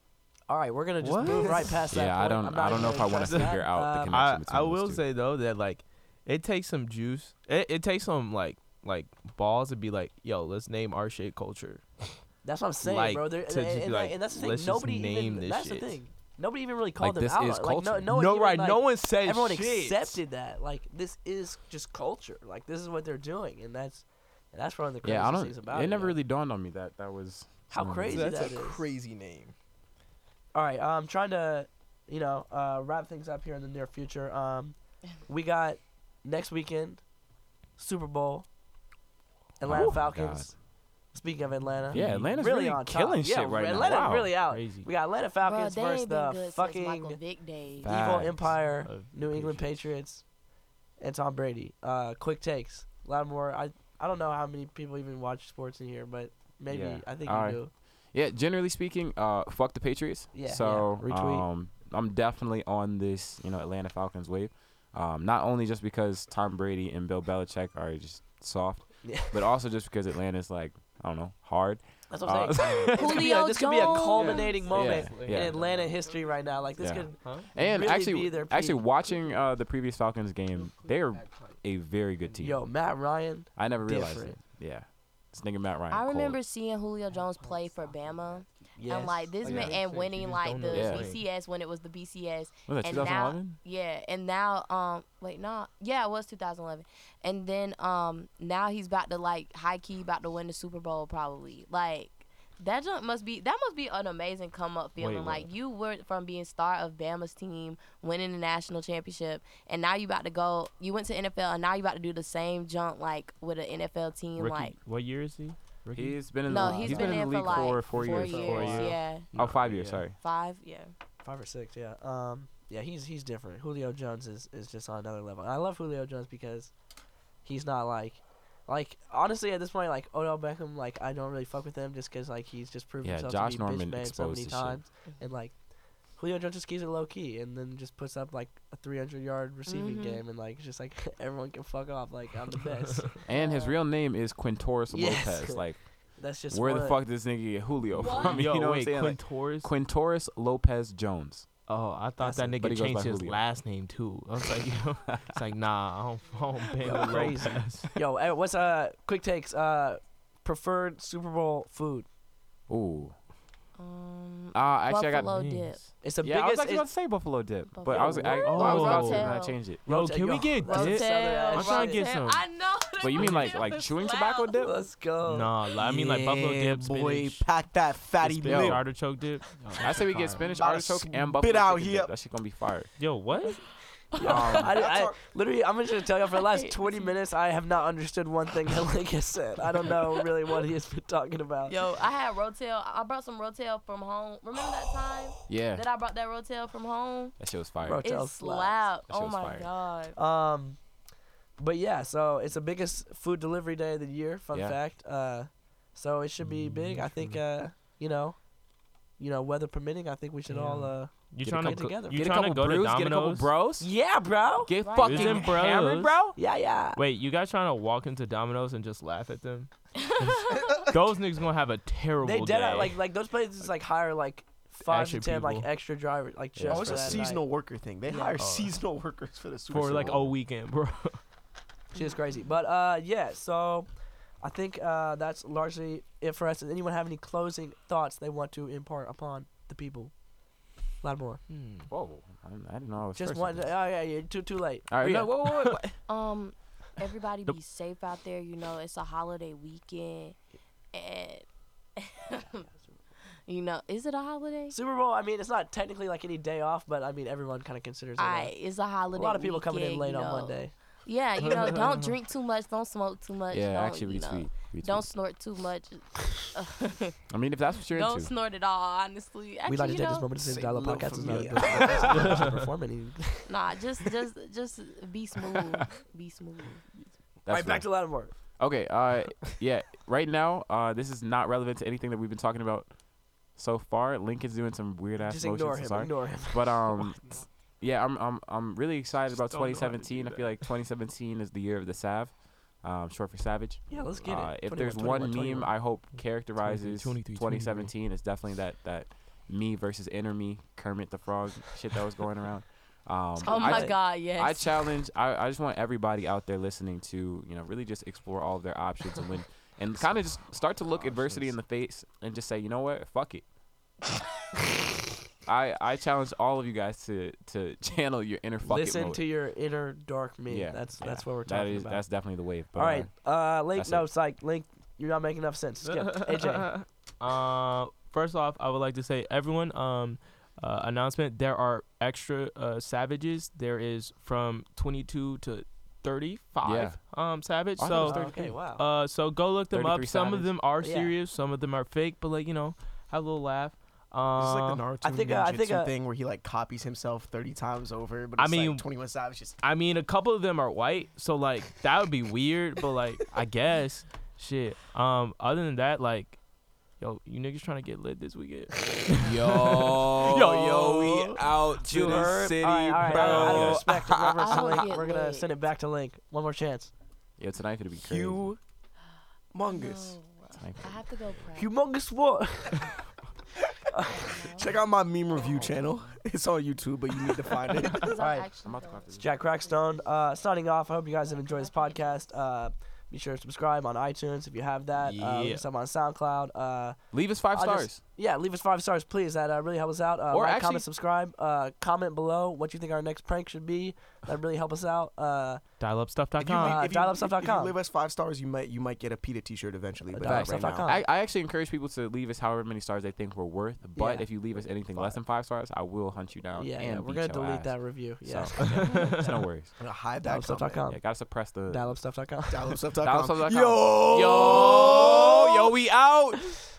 All right, we're gonna just What? move right past that. Yeah, I don't- I'm I not don't know if I wanna figure out the Uh, connection. I, between I those will two. say though that like it takes some juice. It, it takes some like like balls to be like, yo, let's name our shit culture. That's what I'm saying, like, bro. There, to and, just be and, like, and that's the thing. let's just Nobody name even. this That's shit. the thing. Nobody even really called Like, them this out. is Like no, culture. no, one no, even, right? like, no one said shit. everyone shit. accepted that. Like this is just culture. Like this is what they're doing, and that's and that's one of the crazy yeah, I don't. things about It it. never really dawned on me that that was How some of the- crazy That's that a is. crazy name. All right, I'm trying to, you know, uh, wrap things up here in the near future. Um, we got next weekend, Super Bowl, Atlanta Oh my Falcons. Speaking of Atlanta, Yeah, Atlanta's really, really on top. killing yeah, shit right now. Atlanta's Wow. really out. Crazy. We got Atlanta Falcons they versus the fucking Michael Vick days. Fact. evil empire, Of New England Patriots, and Tom Brady. Uh, quick takes. A lot more. I I don't know how many people even watch sports in here, but maybe Yeah. I think All you right. do. Yeah, generally speaking, uh, fuck the Patriots. Yeah, So yeah. Retweet. um, I'm definitely on this, you know, Atlanta Falcons wave. Um, not only just because Tom Brady and Bill Belichick are just soft, Yeah. but also just because Atlanta's like I don't know hard. That's what I'm Uh, saying. This could be a, this could be a culminating Yeah. moment Yeah. in Atlanta history right now. Like this Yeah. could Huh? And really be actually, their actually peak. watching uh, the previous Falcons game, they're a very good team. Yo, Matt Ryan. I never realized different. it. Yeah. This nigga Matt Ryan. I cold. remember seeing Julio Jones play for Bama, Yes. and like this Oh, yeah. man, and winning You like the Yeah. BCS when it was the BCS, Was that and 2011? Yeah, and now um wait no yeah it was 2011, and then um now he's about to like high key about to win the Super Bowl probably like. That jump must be that must be an amazing come up feeling. Wait, like what? you were from being star of Bama's team, winning the national championship, and now you about to go. You went to NFL, and now you about to do the same jump like with an NFL team. Rookie, Like what year is he? Rookie? He's been in no, the he's he's been, been in in the for league like for four years. years. Four years. Yeah, Oh, five Yeah. years. Sorry. five. Yeah. five or six. Yeah. Um. Yeah. He's he's different. Julio Jones is is just on another level. And I love Julio Jones because he's not like. Like honestly, at this point, like Odell Beckham, like I don't really fuck with him just 'cause like he's just proven Yeah, himself Josh to be Norman bitch man so exposed many his shit. times, and like Julio Jones just keeps it low key, and then just puts up like a 300 yard receiving Mhm. game, and like just like everyone can fuck off. Like I'm the best. And his real name is Quintorris Yes. Lopez. Like, That's just where one the fuck did this nigga get Julio What? from? Yo, you know wait, what I'm saying? Like, Quintorris. Quintorris Lopez Jones. oh, I thought That's that nigga But he goes changed his Julio. last name too. I was like, yo, it's like, nah, I don't, I don't bang Yo, crazy. Lopez. Yo, eh, what's uh quick takes? Uh, preferred Super Bowl food. Ooh. Um, Uh, actually, I got. Dip. It's the yeah, I was actually about to say buffalo dip, but I was I, dip. well, I was about to, Rotel. and I changed it. Yo, can we get dip? I'm trying to get some. I know. But you mean like like chewing tobacco dip? Let's go. Nah, I mean like buffalo dip, boy, pack that fatty spinach lip. artichoke dip. I say we get spinach artichoke and buffalo dip out here. That shit gonna be fire. Yo, what? I, I, talk- literally, I'm just gonna tell you for the last 20 minutes, I have not understood one thing that Link has said. I don't know really what he has been talking about. Yo, I had Rotel. I brought some Rotel from home. Remember that time Yeah, that I brought that Rotel from home? that shit was fire. Rotel It slaps. slapped. That shit Oh was my fire. god. Um, but yeah, so it's the biggest food delivery day of the year. Fun Yeah. fact. Uh, so it should be big. I think. Uh, you know, you know, weather permitting, I think we should Yeah. all. Uh, You Get a trying to couple- go, together. you Get a trying to couple go brews, to get a couple bros. yeah, bro. Get Right. fucking Isn't bros? hammered, bro. Yeah, yeah. Wait, you guys trying to walk into Domino's and just laugh at them? Those niggas gonna have a terrible They did day. like like those places like hire like five Extra to ten like extra drivers like just Oh, it's for a that seasonal night. worker thing. They Yeah. hire Oh. seasonal workers for the Super for like a weekend, bro. Shit is crazy. But uh, yeah. So I think uh, that's largely it for us. Does anyone have any closing thoughts they want to impart upon the people? A lot more. Hmm. Whoa, I didn't, I didn't know I was Just first one. Oh this. yeah, yeah. Too too late. All right, Rhea. no, whoa, whoa, whoa, whoa. Um, everybody Nope. be safe out there. You know, it's a holiday weekend, and you know, is it a holiday? Super Bowl. I mean, it's not technically like any day off, but I mean, everyone kind of considers it. a- Alright, it's a holiday. a lot of people coming in late you on. Monday. Yeah, you know, don't drink too much, don't smoke too much. yeah, don't, actually you know, retweet. retweet. Don't snort too much. I mean, if that's what you're into. don't into. snort at all. Honestly, actually, We'd like to you take know, this moment to say Say Dial Podcast is not a good performing. Nah, just just just be smooth. Be smooth. That's Right, back real. to Lattimore. Okay, uh, yeah. Right now, uh, this is not relevant to anything that we've been talking about so far. Link is doing some weird ass Just motions. ignore him. sorry. Ignore him. But um, yeah, I'm I'm I'm really excited Just about don't know how to 2017. I feel like 2017 is the year of the Sav, um, short for Savage. Yeah, let's get Uh, it. if there's 21, one 21. meme I hope characterizes 23, 2017, it's definitely that that me versus inner me Kermit the Frog shit that was going around. Um, Oh my th- God, yes. I challenge. I, I just want everybody out there listening to you know really just explore all of their options and when and kind of just start to look adversity in the face and just say you know what fuck it. I I challenge all of you guys to to channel your inner fuck it Listen mode. to your inner dark me. Yeah, that's yeah. that's what we're talking is about. that's definitely the wave. But, All right, uh, Link. that's No, it. psych. Link, you're not making enough sense. Skip. AJ. Uh, first off, I would like to say, everyone, um, uh, announcement: there are extra uh, savages. There is from 22 to 35. yeah. Um, savage. I So, was 33. okay, wow. uh, so go look them up. 33 Some of them are Yeah. serious. Some of them are fake. But like you know, have a little laugh. This is like Um, the Naruto I think, uh, I think, ninjutsu uh, thing where he like copies himself 30 times over, but I mean- like 21 Savage just I mean, a couple of them are white, so like that would be weird. But like, I guess, shit. Um, other than that, like, yo, you niggas trying to get lit this weekend? Yo, Yo, yo, we out to You the heard? city, all right, all right, bro. Out of respect and reverence to I would we're gonna send it back to Link. One more chance. Yeah, tonight gonna be crazy. Hugh Mungus. No, I have to go pray. Humongous what? Check out my meme review channel. It's on YouTube, but you need to find it. Alright. I'm about to going. clock It's this. Jack Crackstone. Uh, signing off. I hope you guys have enjoyed this podcast. Uh, Be sure to subscribe on iTunes if you have that. Uh, leave Yeah. us up on SoundCloud. Uh, Leave us 5 I'll stars. just- yeah, leave us five stars, please. That uh, really help us out. Uh, Or like, actually- comment, subscribe. Uh, comment below what you think our next prank should be. That really help us out. Uh, If you, Dialupstuff.com. Uh, leave- if, you, if, dialupstuff.com. if you leave us five stars, you might you might get a PETA T-shirt eventually, Uh, but not right dialupstuff.com. now. I, I actually encourage people to leave us however many stars they think we're worth. But Yeah. if you leave us anything less than five stars, I will hunt you down. yeah, and yeah, we're beat gonna your delete ass. that review. Yeah, So, yeah, it's no worries. I'm gonna hide that dialupstuff.com. Yeah, gotta suppress the. Dialupstuff.com. Dialupstuff.com. Dialupstuff.com. Yo, Yo, yo, we out.